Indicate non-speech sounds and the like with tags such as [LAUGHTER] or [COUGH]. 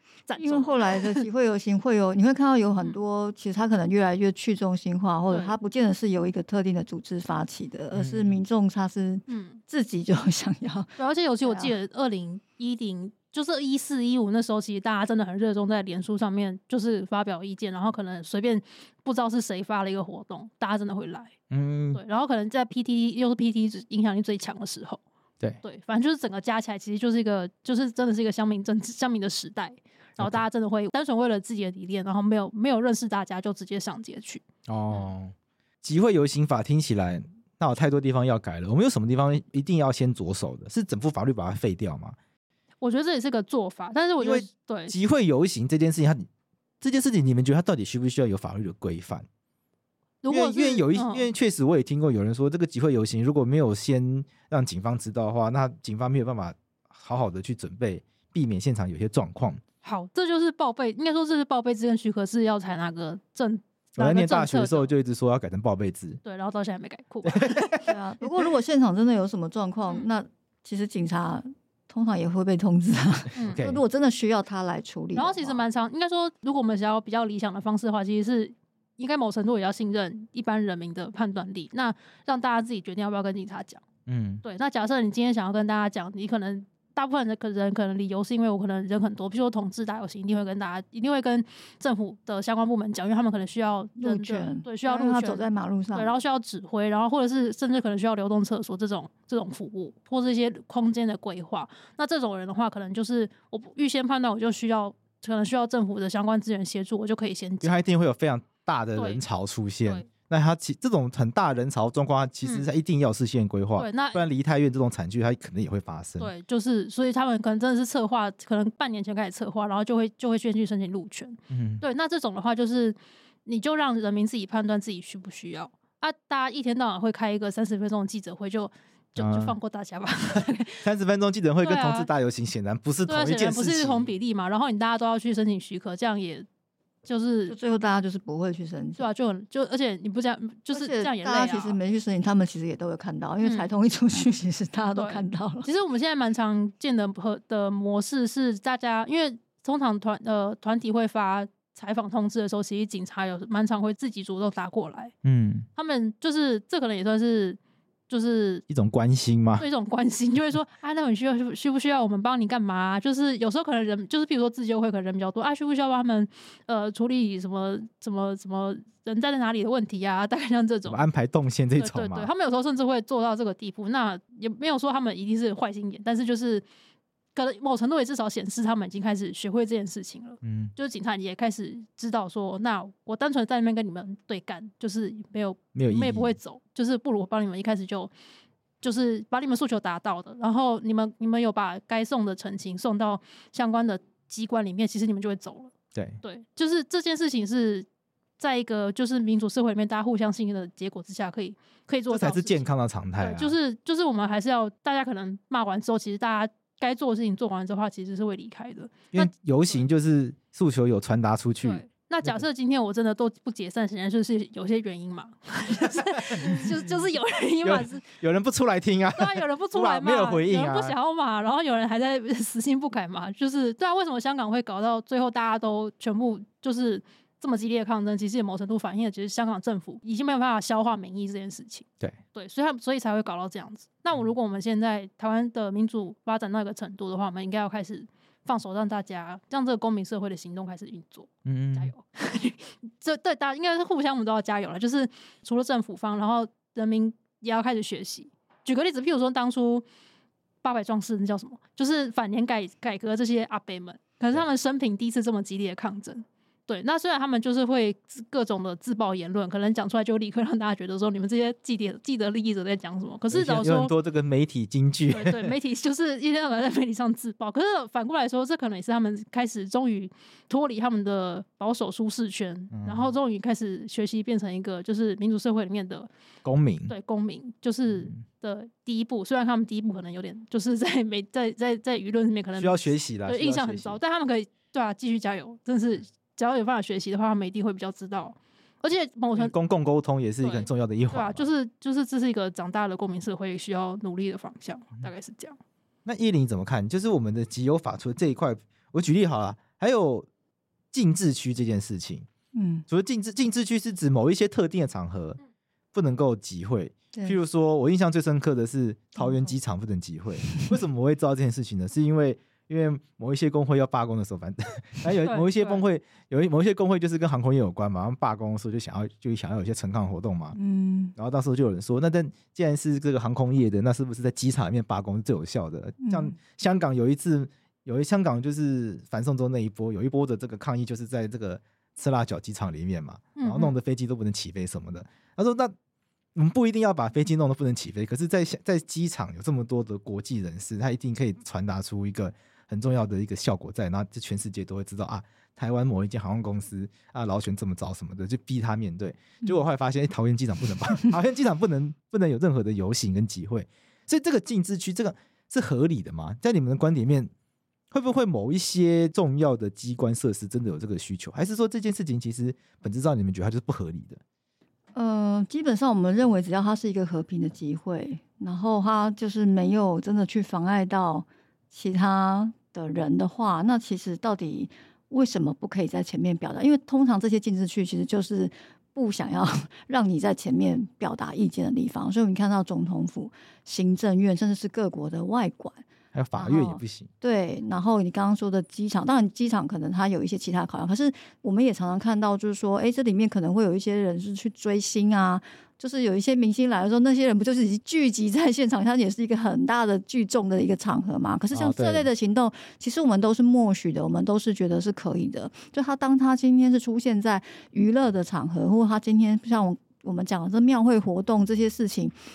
因为后来的集会游行会有，你会看到有很多，其实它可能越来越去中心化，或者它不见得是由一个特定的组织发起的，而是民众他是嗯。自己就 [LAUGHS] 想要。对，而且尤其我记得二零一零。就是一四一五那时候，其实大家真的很热衷在脸书上面，就是发表意见，然后可能随便不知道是谁发了一个活动，大家真的会来，嗯，对，然后可能在 PT 又是 PT 影响力最强的时候，对。对，反正就是整个加起来，其实就是一个，就是真的是一个乡民政治乡民的时代，然后大家真的会单纯为了自己的理念，然后没有没有认识大家就直接上街去。哦，集会游行法听起来那有太多地方要改了，我们有什么地方一定要先着手的？是整部法律把它废掉吗？我觉得这也是个做法，但是我觉得对集会游行这件事情，它这件事情，你们觉得它到底需不需要有法律的规范？如果因为因为有一，嗯、因为确实我也听过有人说，这个集会游行如果没有先让警方知道的话，那警方没有办法好好的去准备，避免现场有些状况。好，这就是报备，应该说这是报备制跟许可是要采哪个政。我在念大学的时候就一直说要改成报备制，对，然后到现在还没改过。[LAUGHS] 对啊，不过如果现场真的有什么状况，嗯、那其实警察通常也会被通知啊。[LAUGHS] 嗯，如果真的需要他来处理，然后其实蛮常，应该说，如果我们想要比较理想的方式的话，其实是。应该某程度也要信任一般人民的判断力，那让大家自己决定要不要跟警察讲。嗯，对。那假设你今天想要跟大家讲，你可能大部分的可人可能理由是因为我可能人很多，比如说同志大游行，一定会跟大家，一定会跟政府的相关部门讲，因为他们可能需要路权，对，需要路权，走在马路上，对，然后需要指挥，然后或者是甚至可能需要流动厕所这种这种服务，或是一些空间的规划。那这种人的话，可能就是我预先判断，我就需要可能需要政府的相关资源协助，我就可以先。因为他一定会有非常。大的人潮出现，那他其这种很大人潮状况，其实他一定要事先规划，对，那不然梨泰院这种惨剧，它可能也会发生。对，就是所以他们可能真的是策划，可能半年前开始策划，然后就会就会先去申请路权。嗯，对，那这种的话，就是你就让人民自己判断自己需不需要啊。大家一天到晚会开一个三十分钟的记者会，就就就放过大家吧。[LAUGHS] 三十分钟记者会跟同志大游行显然不是同一件事情，不是同比例嘛。然后你大家都要去申请许可，这样也。就是就最后大家就是不会去申请，对啊，就就而且你不这样，就是这样也累啊。大家其实没去申请，他们其实也都会看到，因为财通一出去，其实大家都看到了。其实我们现在蛮常见的和的模式是，大家因为通常团呃团体会发采访通知的时候，其实警察有蛮常会自己主动打过来。嗯，他们就是这可能也算是。就是一种关心吗？对，一种关心，就会说，啊，那你需要需不需要我们帮你干嘛啊？就是有时候可能人，就是比如说自救会可能人比较多啊，需不需要帮他们呃处理什么什么什么人站在哪里的问题啊？大概像这种 [LAUGHS] 安排动线这种对对对，他们有时候甚至会做到这个地步。那也没有说他们一定是坏心眼，但是就是。可能某程度也至少显示他们已经开始学会这件事情了。嗯，就是警察也开始知道说，那我单纯在那边跟你们对干，就是没有没有，你们也不会走，就是不如我帮你们一开始就就是把你们诉求达到的，然后你们你们有把该送的陈情送到相关的机关里面，其实你们就会走了。对对，就是这件事情是在一个就是民主社会里面大家互相信任的结果之下，可以可以做到，这才是健康的常态啊。就是就是我们还是要大家可能骂完之后，其实大家。该做的事情做完之后，其实是会离开的。因为游行就是诉求有传达出去。对，那假设今天我真的都不解散，显然就是有些原因嘛，[LAUGHS] 就是就就是有原因嘛，有，有人不出来听啊，对啊，有人不 [LAUGHS] 出来嘛，没有回应啊，有人不想要嘛，然后有人还在死性不改嘛，就是对啊，为什么香港会搞到最后大家都全部就是？这么激烈的抗争，其实也某程度反映了，其实香港政府已经没有办法消化民意这件事情。对对，所以他所以才会搞到这样子。那我如果我们现在台湾的民主发展到一个程度的话，我们应该要开始放手，让大家让这个公民社会的行动开始运作。嗯，加油！[LAUGHS] 这对大家应该是互相，我们都要加油了。就是除了政府方，然后人民也要开始学习。举个例子，譬如说当初八百壮士那叫什么？就是反年改改革这些阿伯们，可是他们生平第一次这么激烈的抗争。对，那虽然他们就是会各种的自爆言论，可能讲出来就立刻让大家觉得说你们这些既得既得利益者在讲什么。可是假如说有很多这个媒体金句，对对，媒体就是一天到晚在媒体上自爆。可是反过来说，这可能也是他们开始终于脱离他们的保守舒适圈，嗯、然后终于开始学习变成一个就是民主社会里面的公民。对，公民就是的第一步。虽然他们第一步可能有点就是在媒在在在舆论里面可能需要学习啦，对，印象很糟，但他们可以对啊，继续加油，真是。只要有办法学习的话，他们一定会比较知道。而且某种公共沟通也是一个很重要的一环。对啊，就是就是这是一个长大的公民社会需要努力的方向，大概是这样。那叶玲怎么看？就是我们的集邮法除了这一块，我举例好了，还有禁制区这件事情。嗯，除了禁制禁制区是指某一些特定的场合不能够集会，譬如说我印象最深刻的是桃园机场不能集会。为什么我会知道这件事情呢？是因为。因为某一些工会要罢工的时候，反正还有某一些工会，有一某一些工会就是跟航空业有关嘛，他们罢工的时候就想要就想要有些陈抗活动嘛，嗯，然后到时候就有人说，那但既然是这个航空业的，那是不是在机场里面罢工是最有效的？像香港有一次，有一香港就是反送中那一波，有一波的这个抗议就是在这个赤腊角机场里面嘛，然后弄得飞机都不能起飞什么的。他说，那我们不一定要把飞机弄得不能起飞，可是在在机场有这么多的国际人士，他一定可以传达出一个。很重要的一个效果在，然后这全世界都会知道啊，台湾某一间航空公司啊劳权这么糟什么的，就逼他面对。结果后来发现，哎，桃园机场不能办？桃园机场不能不能有任何的游行跟集会，所以这个禁制区这个是合理的吗？在你们的观点里面，会不会某一些重要的机关设施真的有这个需求，还是说这件事情其实本质上你们觉得它就是不合理的？呃，基本上我们认为，只要它是一个和平的集会，然后它就是没有真的去妨碍到其他的人的话，那其实到底为什么不可以在前面表达？因为通常这些禁制区其实就是不想要 [LAUGHS] 让你在前面表达意见的地方，所以我们看到总统府、行政院，甚至是各国的外管。还有法院也不行。对，然后你刚刚说的机场，当然机场可能它有一些其他考量，可是我们也常常看到，就是说，哎，这里面可能会有一些人是去追星啊，就是有一些明星来的时候，那些人不就是聚集在现场，它也是一个很大的聚众的一个场合嘛。可是像这类的行动，哦、其实我们都是默许的，我们都是觉得是可以的。就他当他今天是出现在娱乐的场合，或者他今天像我我们讲的这庙会活动这些事情。